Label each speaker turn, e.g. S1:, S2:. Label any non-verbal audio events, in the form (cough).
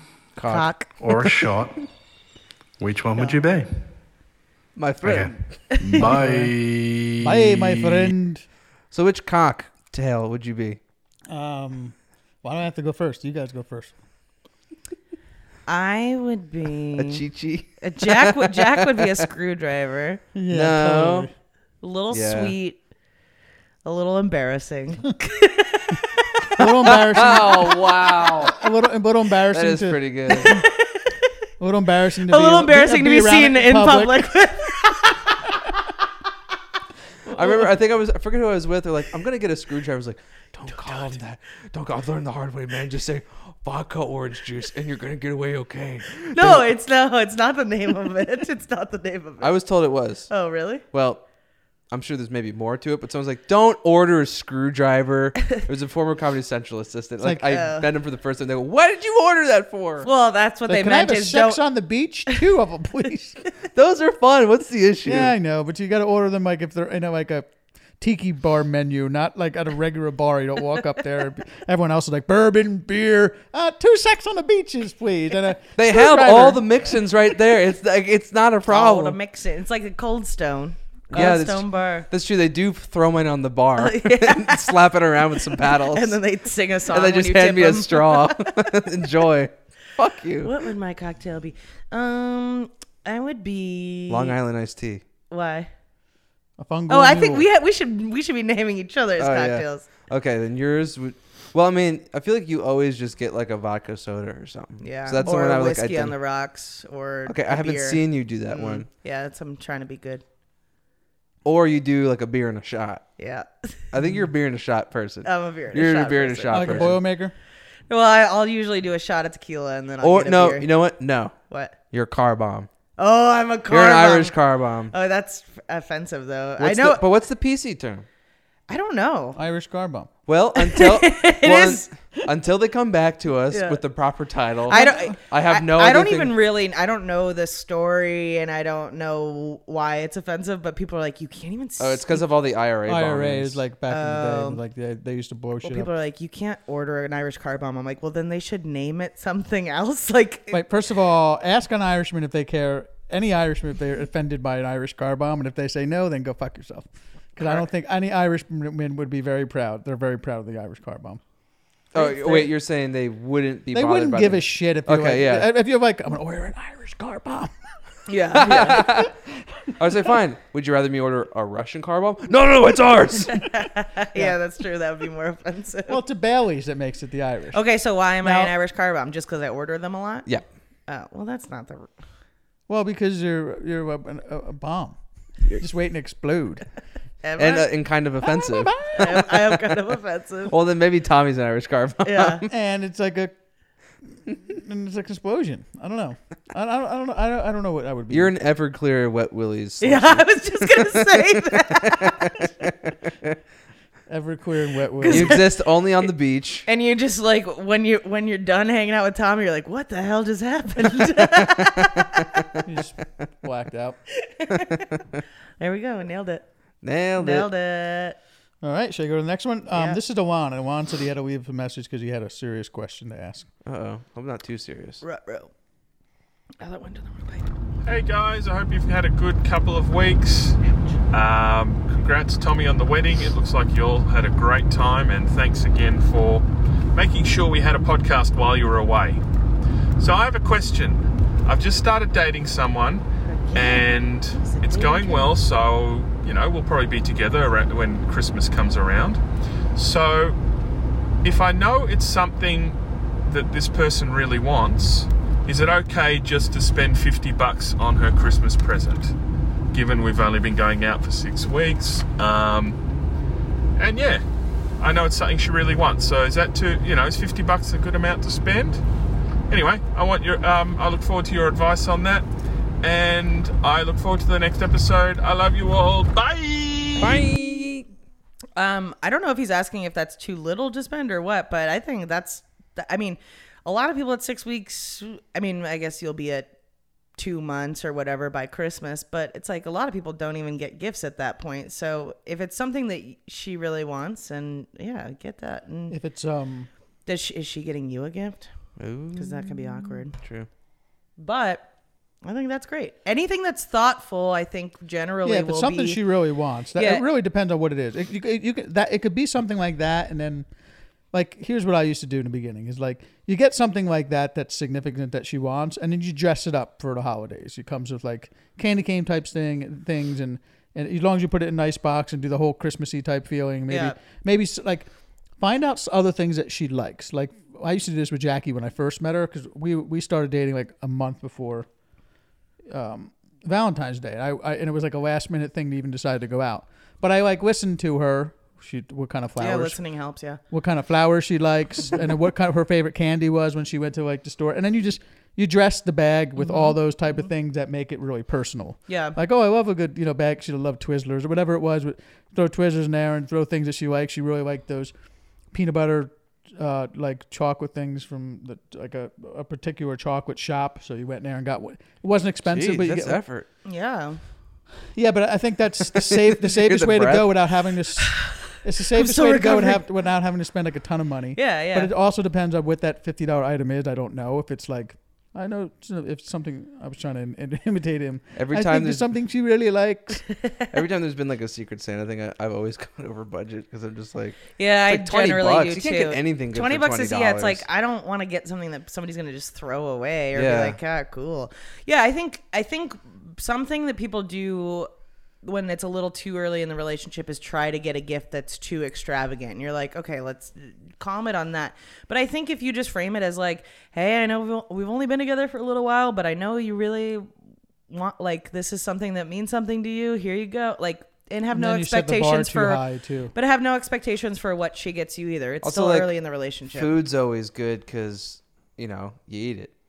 S1: Cock.
S2: Cock.
S1: (laughs)
S3: or a shot, which one would you be?
S1: My
S3: Okay.
S1: friend. (laughs)
S3: Bye.
S4: Bye, my friend.
S1: So which cocktail would you be?
S4: Um, why do I have to go first? You guys go first.
S2: I would be
S3: Mm.
S1: A chichi?
S2: Uh, Jack would Jack would
S1: (laughs)
S2: be a screwdriver.
S4: Yeah,
S1: No.
S4: totally.
S2: A little
S1: Yeah.
S2: sweet, a little embarrassing.
S1: (laughs)
S4: A little embarrassing.
S1: Oh wow,
S4: a little, a little embarrassing.
S1: (laughs) that is
S4: to,
S1: pretty good.
S4: A little embarrassing. To
S2: a
S4: be,
S2: little embarrassing to be
S4: around
S2: seen in public.
S1: I remember. I think I was. I forget who I was with. They're like, I'm gonna get a screwdriver. I was like, don't, call him that. Don't call. I've learned the hard way, man. Just say vodka orange juice, and you're gonna get away okay. (laughs)
S2: no, it's no, it's not the name of it. (laughs) It's not the name of it.
S1: I was told it was.
S2: oh, really?
S1: Well, I'm sure there's maybe more to it, but someone's like, "Don't order a screwdriver." it was a former Comedy Central assistant. Like,
S4: like,
S1: I met him for the first time. They go, "Why did you order that for?"
S2: oh. Well, that's what
S4: Like,
S2: they
S4: can I
S2: meant
S4: have a
S2: is
S4: sex
S2: don't.
S4: on
S2: (laughs)
S4: the beach? Two of them, please.
S1: Those are fun. What's the issue?
S4: yeah, I know, but you got to order them like if they're you know like a tiki bar menu, not like at a regular bar. You don't walk up there. and be- (laughs) Everyone else is like bourbon, beer, uh, two sex on the beaches, please.
S2: (laughs)
S4: And a
S1: They have all
S4: screwdriver.
S1: the mixins right there. It's like it's not a
S2: Oh, to
S1: problem.
S2: mix it. It's like a cold stone. Cold
S1: Yeah, that's-
S2: stone bar.
S1: That's true. They do throw mine on the
S2: (laughs)
S1: bar (laughs) and slap it around with some paddles.
S2: And then they sing a song.
S1: (laughs) and they
S2: when
S1: just
S2: you
S1: hand
S2: tip
S1: me a
S2: them.
S1: straw. (laughs) Enjoy. Fuck you.
S2: (laughs) What would my cocktail be? Um, I would be
S1: Long Island iced tea.
S2: Why?
S4: A fungal
S2: Oh, I think
S4: mule.
S2: we ha- we should we should be naming each other's
S1: Oh, yeah.
S2: cocktails.
S1: Okay, then yours would. Well, I mean, I feel like you always just get like a vodka soda or something.
S2: Yeah.
S1: So that's
S2: or
S1: the one I like.
S2: whiskey
S1: I think.
S2: on the rocks or
S1: okay,
S2: I
S1: I haven't seen you do that
S2: Mm-hmm.
S1: one.
S2: Mm. Yeah, that's I'm trying to be good.
S1: Or you do like a beer and a shot.
S2: Yeah. (laughs)
S1: I think you're a beer and a shot person.
S2: Mm-hmm. I'm a beer and a
S1: you're
S2: shot
S1: beer and a
S2: person.
S1: shot
S4: like a
S1: person.
S4: boil maker.
S2: well, I, I'll usually do a shot of tequila and then I'll
S1: or
S2: get a
S1: no,
S2: beer.
S1: you know what? No,
S2: what?
S1: you're a car bomb.
S2: Oh, I'm a car.
S1: you're an
S2: bomb.
S1: Irish car bomb.
S2: Oh, that's f- offensive though.
S1: What's
S2: I know.
S1: the- but what's the PC term?
S2: I don't know.
S4: Irish car bomb.
S2: (laughs)
S1: Well, until well,
S2: is-
S1: until they come back to us
S2: Yeah.
S1: with the proper title,
S2: I don't.
S1: I have no.
S2: I, don't
S1: anything-
S2: even really. I don't know the story, and I don't know why it's offensive. But people are like, you can't even.
S1: Oh, it's because of all the IRA.
S4: IRA
S1: bombings.
S4: is like back in the day, like they, they used to
S2: Um,
S4: blow
S2: Well,
S4: shit
S2: people
S4: up.
S2: are like, you can't order an Irish car bomb. I'm like, well, then they should name it something else. (laughs) Like,
S4: Wait, first of all, ask an Irishman if they care. Any Irishman if they're offended by an Irish car bomb, and if they say no, then go fuck yourself. Because I don't think any Irishman would be very proud. They're very proud of the Irish car bomb.
S1: Oh wait, you're saying they wouldn't be.
S4: They
S1: bothered
S4: wouldn't
S1: by
S4: give
S1: the-
S4: a shit if you're
S1: Okay,
S4: like,
S1: yeah.
S4: if you're like, I'm gonna order an Irish car bomb. (laughs)
S2: yeah,
S1: I would say, fine. Would you rather me order a Russian car bomb? No, no, it's ours.
S2: (laughs) yeah, that's true. That would be more offensive.
S4: well, it's a Bailey's that makes it the Irish.
S2: okay, so why am I an
S4: Now-
S2: Irish car bomb? Just because I order them a lot?
S1: yeah.
S2: Oh, well, that's not the.
S4: Well, because you're you're a, a, a bomb. Just waiting to
S1: (laughs)
S4: explode.
S2: Am
S1: and
S2: I,
S1: uh, and kind of offensive.
S2: am- I am (laughs) kind of offensive.
S1: Well, then maybe Tommy's an Irish car bomb.
S2: Yeah.
S4: (laughs) and it's like a and it's like an explosion. I don't know. I, I, I don't know. I don't, I don't know what I would be.
S1: You're an Everclear Wet
S2: (laughs)
S1: Willie's.
S2: Yeah, I was just gonna say that.
S4: ever queer and
S1: (laughs)
S4: wet
S1: You
S4: wood.
S1: exist only on the beach.
S2: (laughs) And you just like when you when you're done hanging out with Tommy, you're like, what the hell just (laughs) happened?
S4: You just blacked out.
S2: there we go, nailed it,
S1: Nailed,
S2: nailed it.
S1: it.
S4: All right, should I go to the next one? Um,
S2: Yeah.
S4: This is Dewan, and Dewan said he had to leave a message because he had a serious question to ask.
S1: Uh oh. I'm not too serious.
S2: Ruh, ruh. Oh, that went to the wrong way.
S5: Hey guys, I hope you've had a good couple of weeks. Um, congrats, Tommy, on the wedding. It looks like you all had a great time, and thanks again for making sure we had a podcast while you were away. So, I have a question. I've just started dating someone, and it's going well, so you know, we'll probably be together around when Christmas comes around. So, if I know it's something that this person really wants, is it okay just to spend 50 bucks on her Christmas present? Given we've only been going out for six weeks. Um, and yeah, I know it's something she really wants. So is that too, you know, is 50 bucks a good amount to spend? Anyway, I want your, um, I look forward to your advice on that. And I look forward to the next episode. I love you all. Bye.
S1: Bye.
S2: Um, I don't know if he's asking if that's too little to spend or what, but I think that's. th- I mean, a lot of people at six weeks. I mean, I guess you'll be at two months or whatever by Christmas, but it's like a lot of people don't even get gifts at that point. So if it's something that she really wants, and yeah, get that. And
S4: If it's um,
S2: does she, is she getting you a gift?
S1: Ooh,
S2: Because that can be awkward.
S1: true.
S2: But I think that's great. Anything that's thoughtful, I think generally
S4: yeah, if
S2: will
S4: it's something
S2: be.
S4: she really wants, that,
S2: Yeah.
S4: it really depends on what it is. It, you, you could- that it could be something like that, and then like here's what I used to do in the beginning is like you get something like that that's significant that she wants, and then you dress it up for the holidays. It comes with like candy cane types thing things, and and as long as you put it in a nice box and do the whole Christmassy type feeling, maybe
S2: Yeah.
S4: maybe s- like find out s- other things that she likes. Like I used to do this with Jackie when I first met her because we we started dating like a month before Valentine's Day. I, I and it was like a last minute thing to even decide to go out. But I like listened to her. She what kind of flowers?
S2: yeah, listening helps. Yeah.
S4: What kind of flowers she likes, (laughs) and then what kind of her favorite candy was when she went to like the store. And then you just you dress the bag with all
S1: Mm-hmm.
S4: those type of things that make it really personal.
S2: Yeah.
S4: Like oh, I love a good you know bag. She loved Twizzlers or whatever it was. But throw Twizzlers in there and throw things that she likes. She really liked those peanut butter. Uh, like chocolate things from the like a, a particular chocolate shop. So you went there and got what it wasn't expensive,
S1: Jeez,
S4: but you
S1: that's
S4: get like,
S1: effort.
S2: Yeah.
S4: yeah, but I think that's the
S1: (laughs)
S4: safe, the safest
S1: the
S4: way to
S1: breath?
S4: go without having
S1: (laughs)
S4: to. s- It's the safest
S2: so
S4: way to go and
S2: recovering.
S4: have, without having to spend like a ton of money.
S2: Yeah, yeah.
S4: But it also depends on what that fifty dollar item is. I don't know if it's like. I know it's- uh, if something I was trying to im- im- (laughs) imitate him.
S1: Every
S4: I
S1: time
S4: think there's
S1: there's-
S4: something she really
S1: (laughs)
S4: likes.
S1: Every time there's been like a Secret Santa thing, I, I've always (laughs) gone over budget because I'm just like,
S2: Yeah,
S1: It's like
S2: I
S1: 20
S2: generally
S1: bucks.
S2: do too.
S1: You can't get anything good
S2: Twenty
S1: for
S2: bucks is yeah. It's
S1: $20.
S2: like I don't want to get something that somebody's gonna just throw away or
S1: Yeah.
S2: be like, ah, cool. Yeah, I think I think something that people do when it's a little too early in the relationship is try to get a gift that's too extravagant. And you're like, okay, let's calm it on that. But I think if you just frame it as like, hey, I know we've only been together for a little while, but I know you really want like this is something that means something to you. Here you go. Like and have
S4: And
S2: no
S4: then you set the bar
S2: expectations
S4: too
S2: for
S4: high, too.
S2: but I have no expectations for what she gets you either. It's
S1: Also,
S2: still
S1: like,
S2: early in the relationship.
S1: food's always good because you know you eat it.